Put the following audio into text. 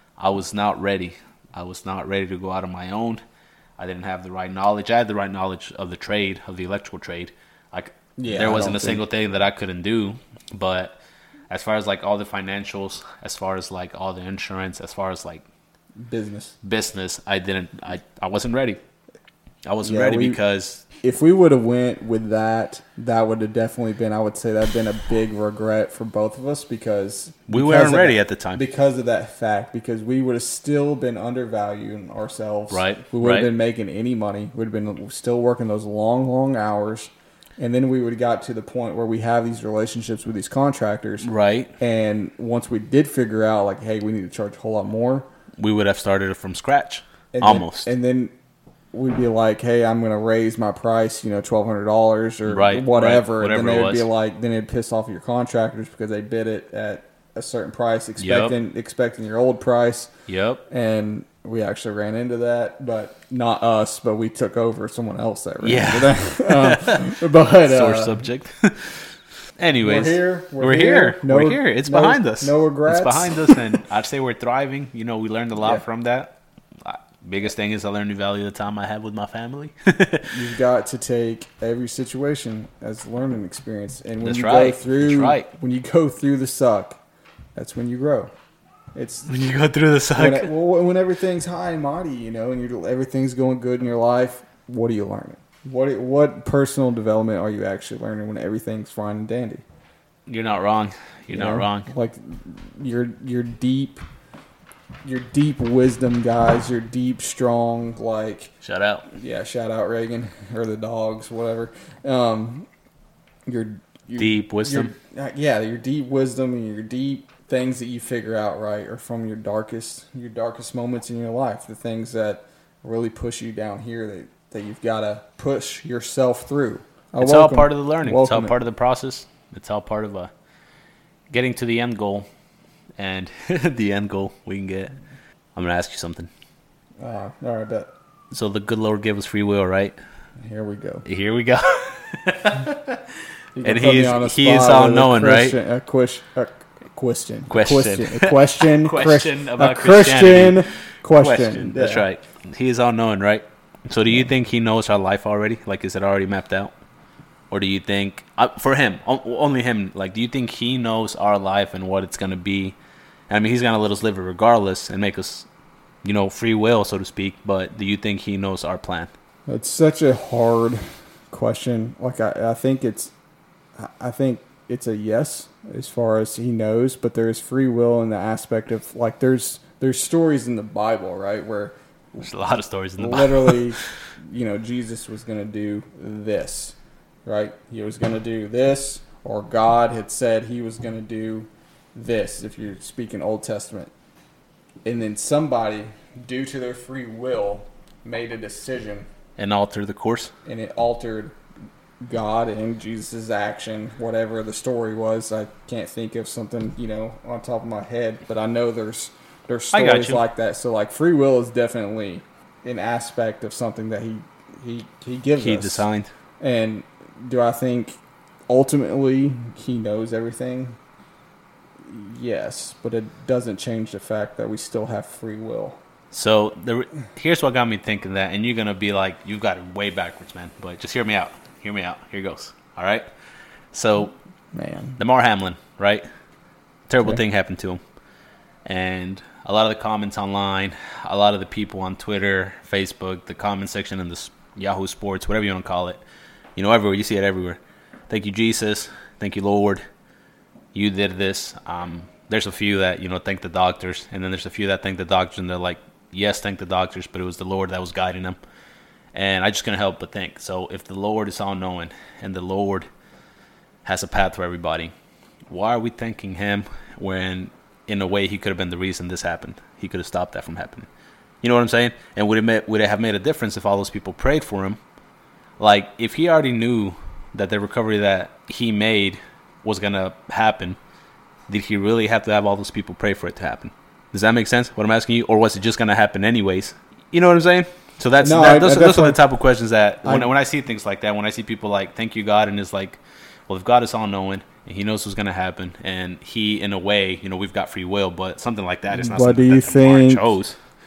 I was not ready. I was not ready to go out on my own. I didn't have the right knowledge. I had the right knowledge of the trade, of the electrical trade. Like, Yeah, there I wasn't don't a single thing that I couldn't do. But as far as like all the financials, as far as like all the insurance, as far as like Business. business i didn't i, I wasn't ready i wasn't Yeah, ready we- because If we would have went with that, that would have definitely been. I would say that'd been a big regret for both of us because We because weren't of ready that- at the time. because of that fact. Because we would have still been undervaluing ourselves. Right, We would have right. been making any money. We'd have been still working those long, long hours, and then we would have got to the point where we have these relationships with these contractors. right And once we did figure out, like, hey, we need to charge a whole lot more. we would have started it from scratch And then- almost and then we'd be like, "Hey, I'm going to raise my price, you know, twelve hundred dollars or Right, right, whatever." whatever and it then they'd was. be like, then it'd piss off your contractors because they bid it at a certain price, expecting expecting your old price. yep And we actually ran into that, but not us, but we took over someone else that ran Yeah. into that. Um, but uh, sore subject anyways we're here, we're we're here. here, No- we're here. it's no- behind us no regrets. it's behind us and i'd say we're thriving you know we learned a lot Yeah. from that Uh, biggest thing is i learned to value the time i have with my family you've got to take every situation as a learning experience, and when That's you right. go through, That's right. when you go through the suck, that's when you grow. It's when you go through the when, suck well, when everything's high and mighty, you know, and you're, everything's going good in your life, what are you learning? What what personal development are you actually learning when everything's fine and dandy? you're not wrong you're you not know? wrong Like your your deep your deep wisdom, guys. Your deep, strong, like shout out yeah. Shout out Reagan or the dogs, whatever. Um, your, your deep wisdom your- uh, yeah, your deep wisdom and your deep things that you figure out right are from your darkest your darkest moments in your life. The things that really push you down here that, that you've got to push yourself through. I It's all welcome- part of the learning. It's all welcome it. part of the process. It's all part of uh, getting to the end goal. And the end goal we can get. I'm gonna ask you something. Uh, all right, bet. So the good Lord gave us free will, right? Here we go. Here we go. You And can put me he's- on a he is spot all with a knowing, right? Christian- A question. A question. Question. A Question question. Chris- about a Christian Christianity. question. Question. That's Yeah. right. He is all knowing, right? So do you think he knows our life already? Like, is it already mapped out? Or do you think, uh, for him, o- only him, like, do you think he knows our life and what it's gonna be? I mean, he's gonna let us live it regardless and make us, you know, free will, so to speak. But do you think he knows our plan? It's such a hard question. Like I, I think it's, I- I think it's a yes as far as he knows, but there is free will in the aspect of like there's there's stories in the Bible, right, where There's a lot of stories in the Bible. literally, you know, Jesus was going to do this, right? He was going to do this, or God had said he was going to do this, if you're speaking Old Testament. And then somebody, due to their free will, made a decision and alter the course. and it altered God and Jesus' action, whatever the story was. I can't think of something, you know, on top of my head, but I know there's there's I got stories you. like that. So like free will is definitely an aspect of something that he he he gives He us. designed. And do I think ultimately he knows everything? Yes, but it doesn't change the fact that we still have free will. So the, here's what got me thinking that, and you're gonna be like, you've got it way backwards, man. But just hear me out. Hear me out. Here goes. All right. So Man. Damar Hamlin, right? Terrible Okay. thing happened to him, and a lot of the comments online, a lot of the people on Twitter, Facebook, the comment section, and the s- Yahoo Sports, whatever you want to call it, you know, everywhere you see it everywhere. Thank you, Jesus. Thank you, Lord. You did this. Um, there's a few that you know thank the doctors, and then there's a few that thank the doctors, and they're like, yes, thank the doctors, but it was the Lord that was guiding them. And I just couldn't help but think. So if the Lord is all knowing, and the Lord has a path for everybody. Why are we thanking him when in a way, he could have been the reason this happened. He could have stopped that from happening. You know what I'm saying? And would it ma- would it have made a difference if all those people prayed for him? Like if he already knew that the recovery that he made was gonna happen, did he really have to have all those people pray for it to happen? Does that make sense? What I'm asking you, or was it just gonna happen anyways? You know what I'm saying? So that's No, that, I- those, those I are the definitely- type of questions that when I- I, when I see things like that, when I see people like thank you God, and it's like, well, if God is all knowing and He knows what's gonna happen, and He, in a way, you know, we've got free will, but something like that is not But something do you that Kamara think- chose.